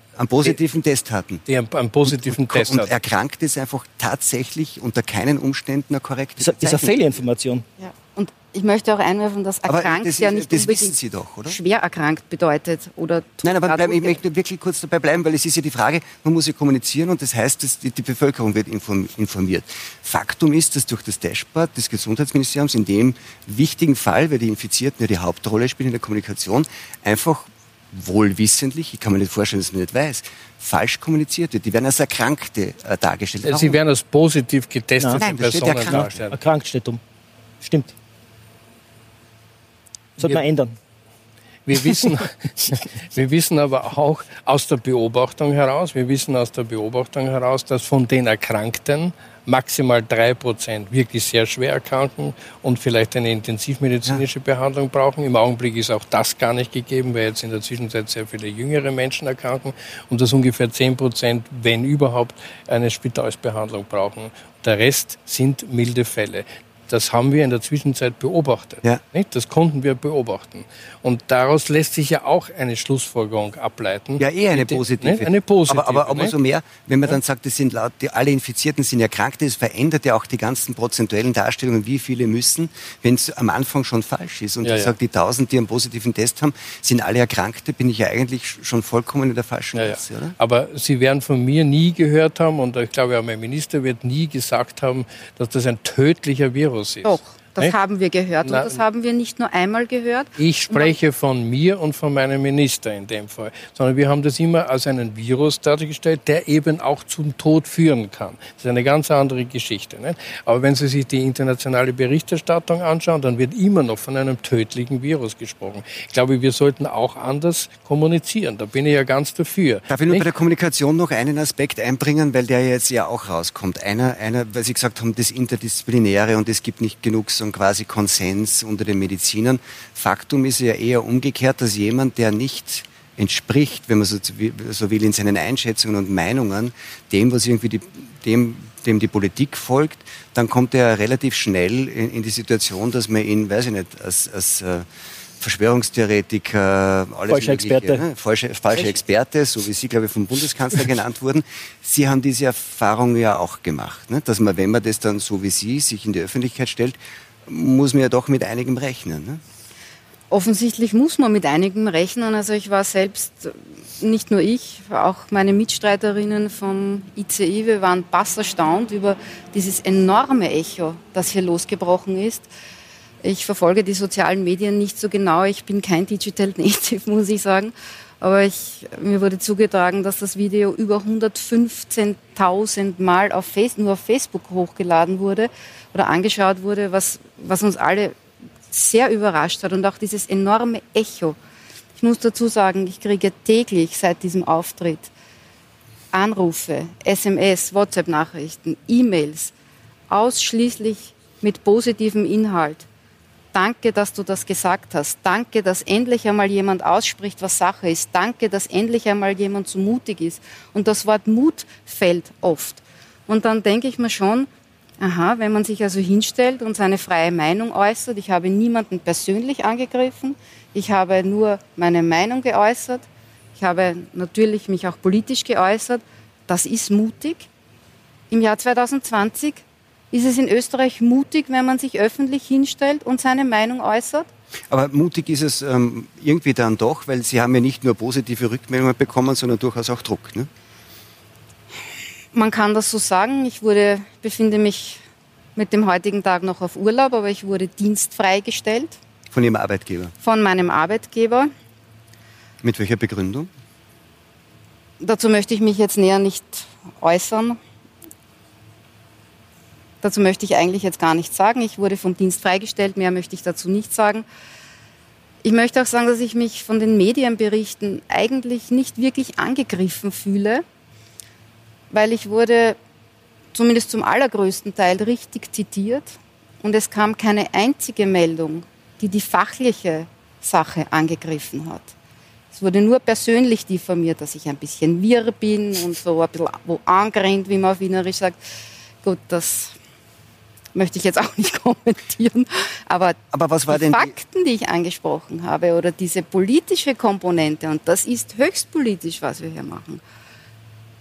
einen positiven die, Test hatten. Die einen, einen positiven und, Test und, hatten. Und erkrankt ist einfach tatsächlich unter keinen Umständen eine korrekte Ist, ist eine Fehlinformation. Ja. Und ich möchte auch einwerfen, dass erkrankt das, ja nicht das wissen Sie doch, oder? schwer erkrankt bedeutet. Oder Nein, aber bleib, ich möchte wirklich kurz dabei bleiben, weil es ist ja die Frage, man muss ja kommunizieren und das heißt, dass die, die Bevölkerung wird informiert. Faktum ist, dass durch das Dashboard des Gesundheitsministeriums in dem wichtigen Fall, weil die Infizierten ja die Hauptrolle spielen in der Kommunikation, einfach wohlwissentlich, ich kann mir nicht vorstellen, dass man nicht weiß, falsch kommuniziert wird. Die werden als Erkrankte äh, dargestellt. Warum? Sie werden als positiv getestete Nein, Personen erkrankt. dargestellt. Erkrankt steht um. Stimmt. Sollte man ändern. Wir wissen, wir wissen aber auch aus der Beobachtung heraus, wir wissen aus der Beobachtung heraus, dass von den Erkrankten maximal drei Prozent wirklich sehr schwer erkranken und vielleicht eine intensivmedizinische. Behandlung brauchen. Im Augenblick ist auch das gar nicht gegeben, weil jetzt in der Zwischenzeit sehr viele jüngere Menschen erkranken und dass ungefähr zehn Prozent, wenn überhaupt, eine Spitalsbehandlung brauchen. Der Rest sind milde Fälle. Das haben wir in der Zwischenzeit beobachtet. Ja. Das konnten wir beobachten. Und daraus lässt sich ja auch eine Schlussfolgerung ableiten. Ja, eher eine positive. Ne? Eine positive. Aber, aber umso mehr, wenn man dann sagt, das sind laut, die, alle Infizierten sind Erkrankte, das verändert ja auch die ganzen prozentuellen Darstellungen, wie viele müssen, wenn es am Anfang schon falsch ist. Und ja, ich ja. sage, die 1000, die einen positiven Test haben, sind alle Erkrankte, bin ich ja eigentlich schon vollkommen in der falschen ja, Klasse, oder? Aber Sie werden von mir nie gehört haben, und ich glaube, auch mein Minister wird nie gesagt haben, dass das ein tödlicher Virus Virus ist. Das nicht? haben wir gehört und das haben wir nicht nur einmal gehört. Ich spreche von mir und von meinem Minister in dem Fall, sondern wir haben das immer als einen Virus dargestellt, der eben auch zum Tod führen kann. Das ist eine ganz andere Geschichte. Nicht? Aber wenn Sie sich die internationale Berichterstattung anschauen, dann wird immer noch von einem tödlichen Virus gesprochen. Ich glaube, wir sollten auch anders kommunizieren. Da bin ich ja ganz dafür. Darf ich nur bei der Kommunikation noch einen Aspekt einbringen, weil der jetzt ja auch rauskommt. Einer, einer, weil Sie gesagt haben, das Interdisziplinäre und es gibt nicht genug so quasi Konsens unter den Medizinern. Faktum ist ja eher umgekehrt, dass jemand, der nicht entspricht, wenn man so, so will, in seinen Einschätzungen und Meinungen, dem, was irgendwie die, dem, dem die Politik folgt, dann kommt er relativ schnell in, in die Situation, dass man ihn, weiß ich nicht, als, als äh, Verschwörungstheoretiker, alles falsche Experte. Ne? Falsche, falsche Experte, so wie Sie, glaube ich, vom Bundeskanzler genannt wurden. Sie haben diese Erfahrung ja auch gemacht, ne? dass man, wenn man das dann so wie Sie sich in die Öffentlichkeit stellt, muss man ja doch mit einigem rechnen. Ne? Offensichtlich muss man mit einigem rechnen. Also ich war selbst, nicht nur ich, auch meine Mitstreiterinnen vom ICI, wir waren bass erstaunt über dieses enorme Echo, das hier losgebrochen ist. Ich verfolge die sozialen Medien nicht so genau. Ich bin kein Digital Native, muss ich sagen. Aber ich, mir wurde zugetragen, dass das Video über 115.000 Mal auf Face, nur auf Facebook hochgeladen wurde oder angeschaut wurde, was, was uns alle sehr überrascht hat und auch dieses enorme Echo. Ich muss dazu sagen, ich kriege täglich seit diesem Auftritt Anrufe, SMS, WhatsApp-Nachrichten, E-Mails, ausschließlich mit positivem Inhalt. Danke, dass du das gesagt hast. Danke, dass endlich einmal jemand ausspricht, was Sache ist. Danke, dass endlich einmal jemand so mutig ist. Und das Wort Mut fällt oft. Und dann denke ich mir schon, aha, wenn man sich also hinstellt und seine freie Meinung äußert, ich habe niemanden persönlich angegriffen, ich habe nur meine Meinung geäußert, ich habe natürlich mich auch politisch geäußert, das ist mutig. Im Jahr 2020 ist es in Österreich mutig, wenn man sich öffentlich hinstellt und seine Meinung äußert? Aber mutig ist es ähm, irgendwie dann doch, weil Sie haben ja nicht nur positive Rückmeldungen bekommen, sondern durchaus auch Druck. Ne? Man kann das so sagen. Ich wurde, befinde mich mit dem heutigen Tag noch auf Urlaub, aber ich wurde dienstfrei gestellt. Von Ihrem Arbeitgeber? Von meinem Arbeitgeber. Mit welcher Begründung? Dazu möchte ich mich jetzt näher nicht äußern. Dazu möchte ich eigentlich jetzt gar nichts sagen. Ich wurde vom Dienst freigestellt, mehr möchte ich dazu nicht sagen. Ich möchte auch sagen, dass ich mich von den Medienberichten eigentlich nicht wirklich angegriffen fühle, weil ich wurde zumindest zum allergrößten Teil richtig zitiert und es kam keine einzige Meldung, die die fachliche Sache angegriffen hat. Es wurde nur persönlich diffamiert, dass ich ein bisschen wirr bin und so ein bisschen wo angerennt, wie man auf Wienerisch sagt. Gut, das möchte ich jetzt auch nicht kommentieren. Aber, Aber was war die denn Fakten, die ich angesprochen habe, oder diese politische Komponente, und das ist höchst politisch, was wir hier machen,